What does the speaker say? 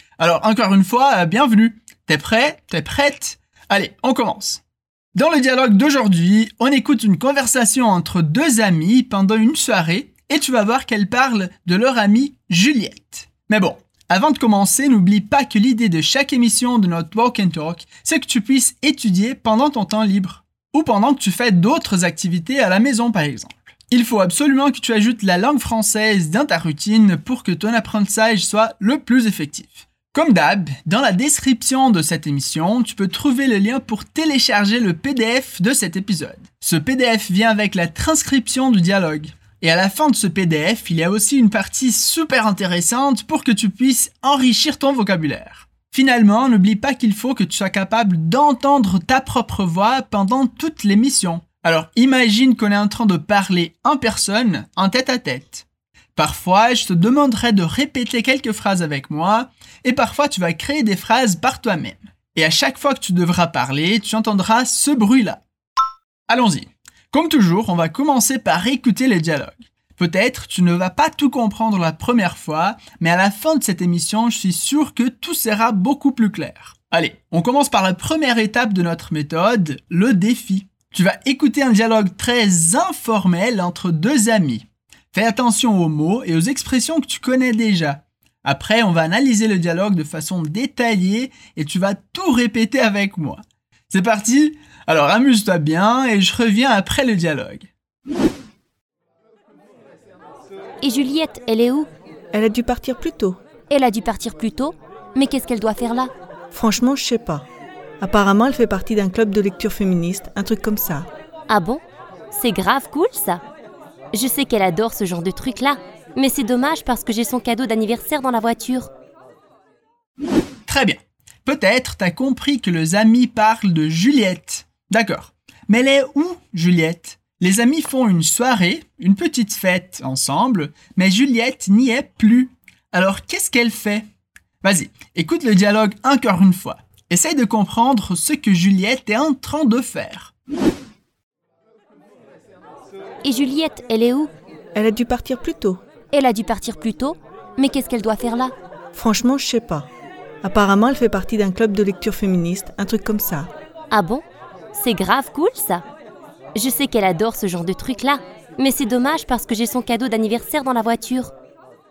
Alors, encore une fois, bienvenue. T'es prêt? T'es prête? Allez, on commence. Dans le dialogue d'aujourd'hui, on écoute une conversation entre deux amis pendant une soirée et tu vas voir qu'elles parlent de leur amie Juliette. Mais bon, avant de commencer, n'oublie pas que l'idée de chaque émission de notre Walk and Talk, c'est que tu puisses étudier pendant ton temps libre ou pendant que tu fais d'autres activités à la maison par exemple. Il faut absolument que tu ajoutes la langue française dans ta routine pour que ton apprentissage soit le plus effectif. Comme d'hab, dans la description de cette émission, tu peux trouver le lien pour télécharger le PDF de cet épisode. Ce PDF vient avec la transcription du dialogue. Et à la fin de ce PDF, il y a aussi une partie super intéressante pour que tu puisses enrichir ton vocabulaire. Finalement, n'oublie pas qu'il faut que tu sois capable d'entendre ta propre voix pendant toute l'émission. Alors imagine qu'on est en train de parler en personne, en tête à tête. Parfois, je te demanderai de répéter quelques phrases avec moi, et parfois tu vas créer des phrases par toi-même. Et à chaque fois que tu devras parler, tu entendras ce bruit-là. Allons-y. Comme toujours, on va commencer par écouter les dialogues. Peut-être tu ne vas pas tout comprendre la première fois, mais à la fin de cette émission, je suis sûr que tout sera beaucoup plus clair. Allez, on commence par la première étape de notre méthode, le défi. Tu vas écouter un dialogue très informel entre deux amis. Fais attention aux mots et aux expressions que tu connais déjà. Après, on va analyser le dialogue de façon détaillée et tu vas tout répéter avec moi. C'est parti Alors amuse-toi bien et je reviens après le dialogue. Et Juliette, elle est où? Elle a dû partir plus tôt. Elle a dû partir plus tôt? Mais qu'est-ce qu'elle doit faire là? Franchement, je sais pas. Apparemment, elle fait partie d'un club de lecture féministe, un truc comme ça. Ah bon? C'est grave cool ça je sais qu'elle adore ce genre de truc-là, mais c'est dommage parce que j'ai son cadeau d'anniversaire dans la voiture. Très bien. Peut-être t'as compris que les amis parlent de Juliette. D'accord. Mais elle est où, Juliette? Les amis font une soirée, une petite fête ensemble, mais Juliette n'y est plus. Alors qu'est-ce qu'elle fait? Vas-y, écoute le dialogue encore une fois. Essaye de comprendre ce que Juliette est en train de faire. Et Juliette, elle est où? Elle a dû partir plus tôt. Elle a dû partir plus tôt? Mais qu'est-ce qu'elle doit faire là? Franchement, je sais pas. Apparemment, elle fait partie d'un club de lecture féministe, un truc comme ça. Ah bon? C'est grave cool ça Je sais qu'elle adore ce genre de truc-là, mais c'est dommage parce que j'ai son cadeau d'anniversaire dans la voiture.